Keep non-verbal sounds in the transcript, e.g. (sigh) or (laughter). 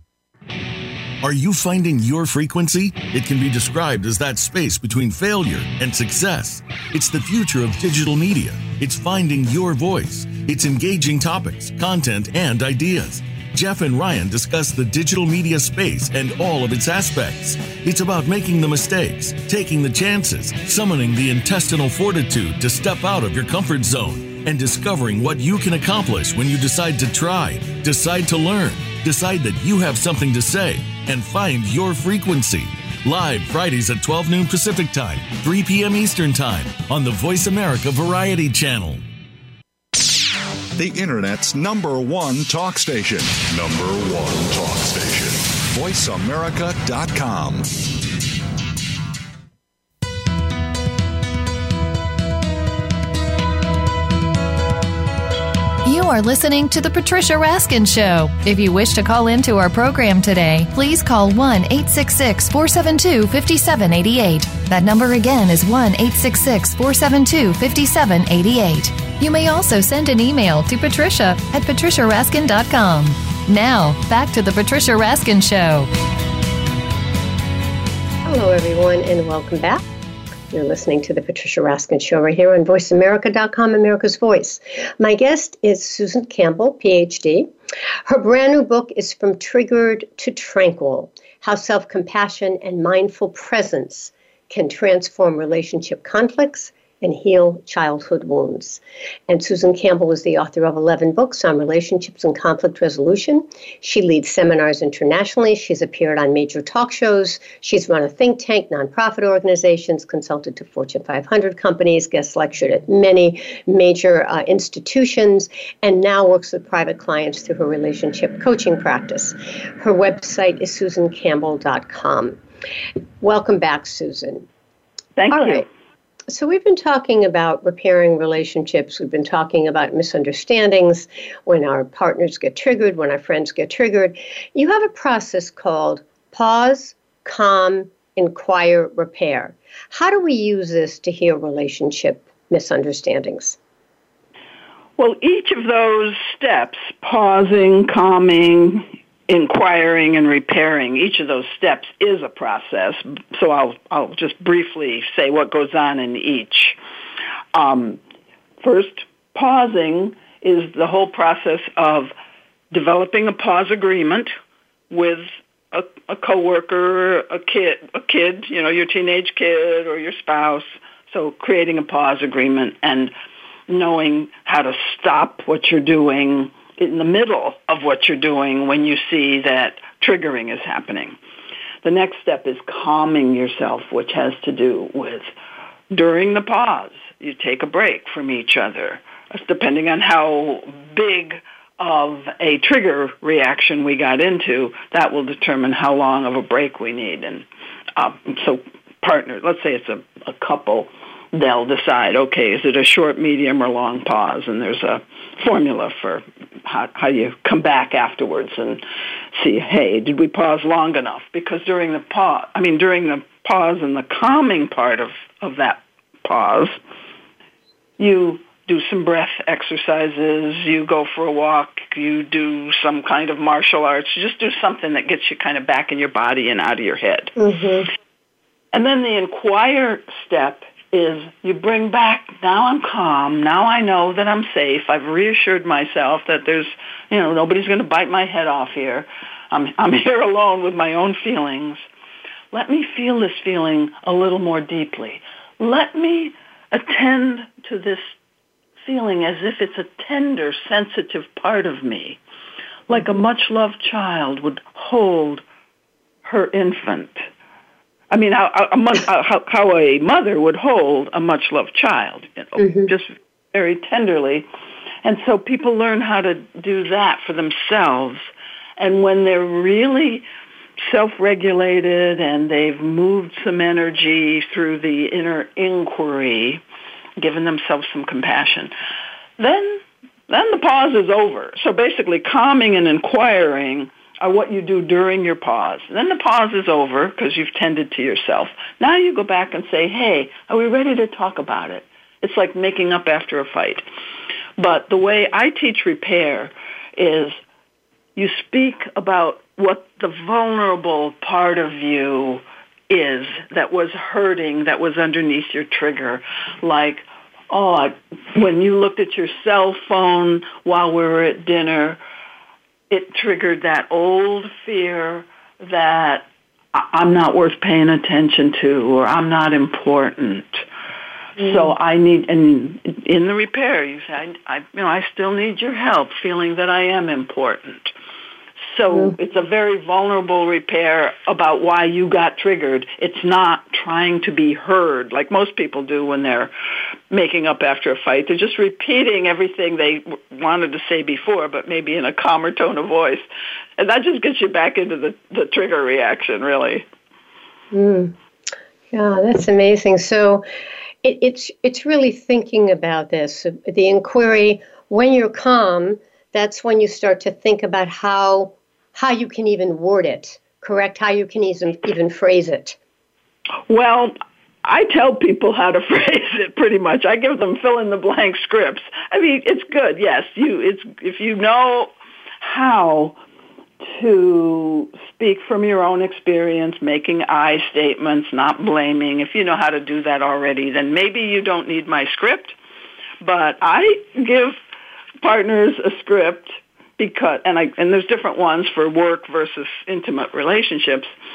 Are you finding your frequency? It can be described as that space between failure and success. It's the future of digital media. It's finding your voice. It's engaging topics, content, and ideas. Jeff and Ryan discuss the digital media space and all of its aspects. It's about making the mistakes, taking the chances, summoning the intestinal fortitude to step out of your comfort zone, and discovering what you can accomplish when you decide to try, decide to learn, decide that you have something to say and find your frequency. Live Fridays at 12 noon Pacific Time, 3 p.m. Eastern Time on the Voice America Variety Channel. The Internet's number one talk station. Number one talk station. VoiceAmerica.com. You are listening to The Patricia Raskin Show. If you wish to call into our program today, please call 1 866 472 5788. That number again is 1 866 472 5788. You may also send an email to patricia at patriciaraskin.com. Now, back to The Patricia Raskin Show. Hello, everyone, and welcome back. You're listening to the Patricia Raskin Show right here on VoiceAmerica.com, America's Voice. My guest is Susan Campbell, PhD. Her brand new book is From Triggered to Tranquil How Self Compassion and Mindful Presence Can Transform Relationship Conflicts and heal childhood wounds. And Susan Campbell is the author of 11 books on relationships and conflict resolution. She leads seminars internationally. She's appeared on major talk shows. She's run a think tank, nonprofit organizations, consulted to Fortune 500 companies, guest lectured at many major uh, institutions, and now works with private clients through her relationship coaching practice. Her website is susancampbell.com. Welcome back, Susan. Thank All you. Right. So, we've been talking about repairing relationships. We've been talking about misunderstandings, when our partners get triggered, when our friends get triggered. You have a process called pause, calm, inquire, repair. How do we use this to heal relationship misunderstandings? Well, each of those steps, pausing, calming, inquiring and repairing. Each of those steps is a process. So i'll i'll just briefly say what goes on in each. Um, first pausing is the whole process of developing a pause agreement with a, a coworker a kid a kid you know your teenage kid or your spouse. So creating a pause agreement and knowing how to stop what you're doing in the middle of what you're doing when you see that triggering is happening. The next step is calming yourself, which has to do with during the pause, you take a break from each other. Depending on how big of a trigger reaction we got into, that will determine how long of a break we need. And um, so, partner, let's say it's a, a couple they'll decide, okay, is it a short, medium, or long pause? And there's a formula for how, how you come back afterwards and see, hey, did we pause long enough? Because during the pause, I mean, during the pause and the calming part of, of that pause, you do some breath exercises, you go for a walk, you do some kind of martial arts, you just do something that gets you kind of back in your body and out of your head. Mm-hmm. And then the inquire step is you bring back now I'm calm, now I know that I'm safe. I've reassured myself that there's, you know, nobody's going to bite my head off here. I'm I'm (laughs) here alone with my own feelings. Let me feel this feeling a little more deeply. Let me attend to this feeling as if it's a tender, sensitive part of me, like a much loved child would hold her infant I mean, how, how, how a mother would hold a much loved child, you know, mm-hmm. just very tenderly. And so people learn how to do that for themselves. And when they're really self-regulated and they've moved some energy through the inner inquiry, given themselves some compassion, then then the pause is over. So basically calming and inquiring are what you do during your pause. then the pause is over because you've tended to yourself. Now you go back and say, hey, are we ready to talk about it? It's like making up after a fight. But the way I teach repair is you speak about what the vulnerable part of you is that was hurting, that was underneath your trigger. Like, oh, when you looked at your cell phone while we were at dinner, it triggered that old fear that I'm not worth paying attention to or I'm not important. Mm. So I need, and in the repair, you say, I, I, you know, I still need your help, feeling that I am important. So it's a very vulnerable repair about why you got triggered. It's not trying to be heard like most people do when they're making up after a fight. They're just repeating everything they wanted to say before, but maybe in a calmer tone of voice. And that just gets you back into the, the trigger reaction, really. Mm. Yeah, that's amazing. So it, it's, it's really thinking about this, the inquiry when you're calm, that's when you start to think about how how you can even word it, correct? How you can even even phrase it. Well, I tell people how to (laughs) phrase it pretty much. I give them fill in the blank scripts. I mean, it's good. Yes, you it's if you know how to speak from your own experience, making I statements, not blaming. If you know how to do that already, then maybe you don't need my script. But I give partners a script because and I and there's different ones for work versus intimate relationships,